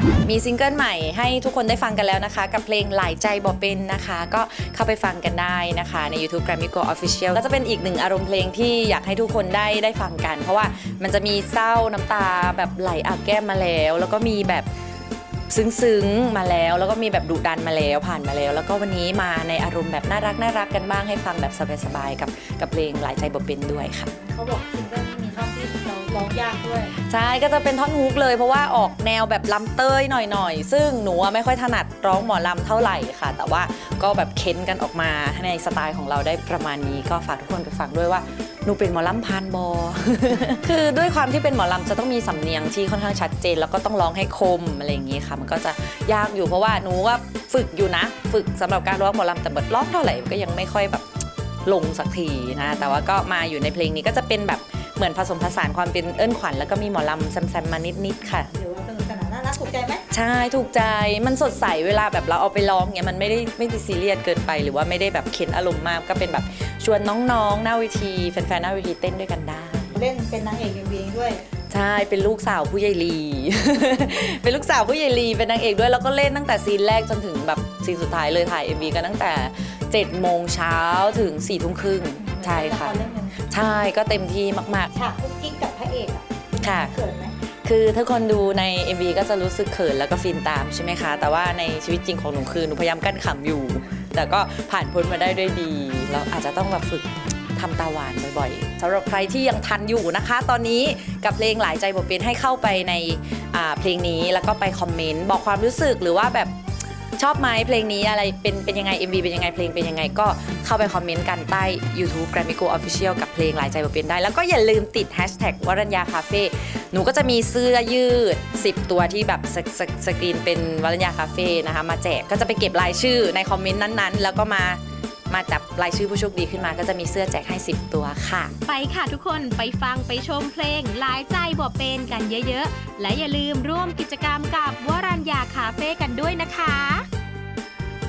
มีซิงเกิลใหม่ให้ทุกคนได้ฟังกันแล้วนะคะ กับเพลงหลายใจบอกเป็นนะคะ ก็เข้าไปฟังกันได้นะคะ ใน YouTube Grammy Go Official ก็จะเป็นอีกหนึ่งอารมณ์เพลงที่อยากให้ทุกคนได้ได้ฟังกัน เพราะว่ามันจะมีเศร้าน้ำตาแบบไหลอาบแก้มมาแล้ว แล้วก็มีแบบซึ้งๆ มาแล้ว แล้วก็มีแบบดุดันมาแล้วผ่านมาแล้ว แล้วก็วันนี้มาในอารมณ์แบบน่ารักน่ารักกันบ้างให้ฟังแบบสบายๆกับกับเพลงหลายใจบอกเป็นด้วยค่ะ เขาบอกซิงเกิลมีท่อนที่เร้องยากด้วย ใช่ก็จะเป็นท่อนฮุกเลยเพราะว่าออกแนวแบบลำเต้ยหน่อยๆ ซึ่งหนูอะไม่ค่อยถนัดร้องหมอลำเท่าไหร่ค่ะ แต่ว่าก็แบบเค้นกันออกมาในสไตล์ของเราได้ประมาณนี้ก็ฝากทุกคนไปฟังด้วยว่าหนูเป็นหมอลำพานบอ คือด้วยความที่เป็นหมอลำจะต้องมีสำเนียงที่ค่อนข้างชัดเจน แล้วก็ต้องร้องให้คมอะไรอย่างนี้ค่ะ มันก็จะยากอยู่เพราะว่าหนูว่าฝึกอยู่นะ ฝึกสำหรับการร้องหมอลำแต่แบบร้องเท่าไหร่ก็ยังไม่ค่อยแบบลงสักทีนะ แต่ว่าก็มาอยู่ในเพลงนี้ก็จะเป็นแบบ เหมือนผสมผสานความเป็นเอิ้นขวัญแล้วก็มีหมอลำแซมๆมานิดๆค่ะ หรือว่าสนุกสนานน่ารักถูกใจไหมใช่ถูกใจมันสดใสเวลาแบบเราเอาไปร้องเงี้ยมันไม่ได้ไม่ได้ซีเรียสเกินไป หรือว่าไม่ได้แบบเค้นอารมณ์มากก็เป็นแบบชวนน้องๆ หน้าเวทีแฟนๆหน้าเวทีเต้นด้วยกันได้ เล่นเป็นนางเอกเอ็มวีด้วย ใช่เป็นลูกสาวผู้ใหญ่ลี เป็นลูกสาวผู้ใหญ่ลีเป็นนางเอกด้วยแล้วก็เล่นตั้งแต่ซีนแรกจนถึงแบบซีนสุดท้ายเลยถ่าย MV กันตั้งแต่7โมงเช้าถึง4ทุ่มครึ่ง ใช่ค่ะลรเรื่องหนึงใช่ก็เต็มที่มากฉากกุ๊กกิ๊กกับพระเอกอะๆค่ะเขินไหมคือถ้าคนดูใน MV ก็จะรู้สึกเขินแล้วก็ฟินตามใช่ไหมคะ แต่ว่าในชีวิตจริงของหนูคือหนูพยายามกั้นขำอยู่ แต่ก็ผ่านพ้นมาได้ด้วยดีเราอาจจะต้องแบบฝึกทำตาหวานบ่อยๆสำหรับใครที่ยังทันอยู่นะคะ ตอนนี้กับเพลงหลายใจบทเป็นให้เข้าไปในอ่าเพลงนี้แล้วก็ไปคอมเมนต์บอกความรู้สึกหรือว่าแบบ ชอบไหมเพลงนี้อะไรเป็นเป็นยังไง MV เป็นยังไงเพลงเป็นยังไง ก็เข้าไปคอมเมนต์กันใต้ YouTube Grammy Go Official กับเพลงหลายใจบทเป็นได้ แล้วก็อย่าลืมติด Hashtag วรัญญาคาเฟ่หนูก็จะมีเสื้อยืด 10 ตัวที่แบบสสสกรีนเป็นวรัญญาคาเฟ่นะคะมาแจกก็จะไปเก็บรายชื่อในคอมเมนต์นั้นๆ แล้วก็มามาจับรายชื่อผู้โชคดีขึ้นมาก็จะมีเสื้อแจกให้ 10 ตัวค่ะ ไปค่ะทุกคนไปฟังไปชมเพลงหลายใจบอเป็นกันเยอะๆ และอย่าลืมร่วมกิจกรรมกับวรัญญาคาเฟ่กันด้วยนะคะ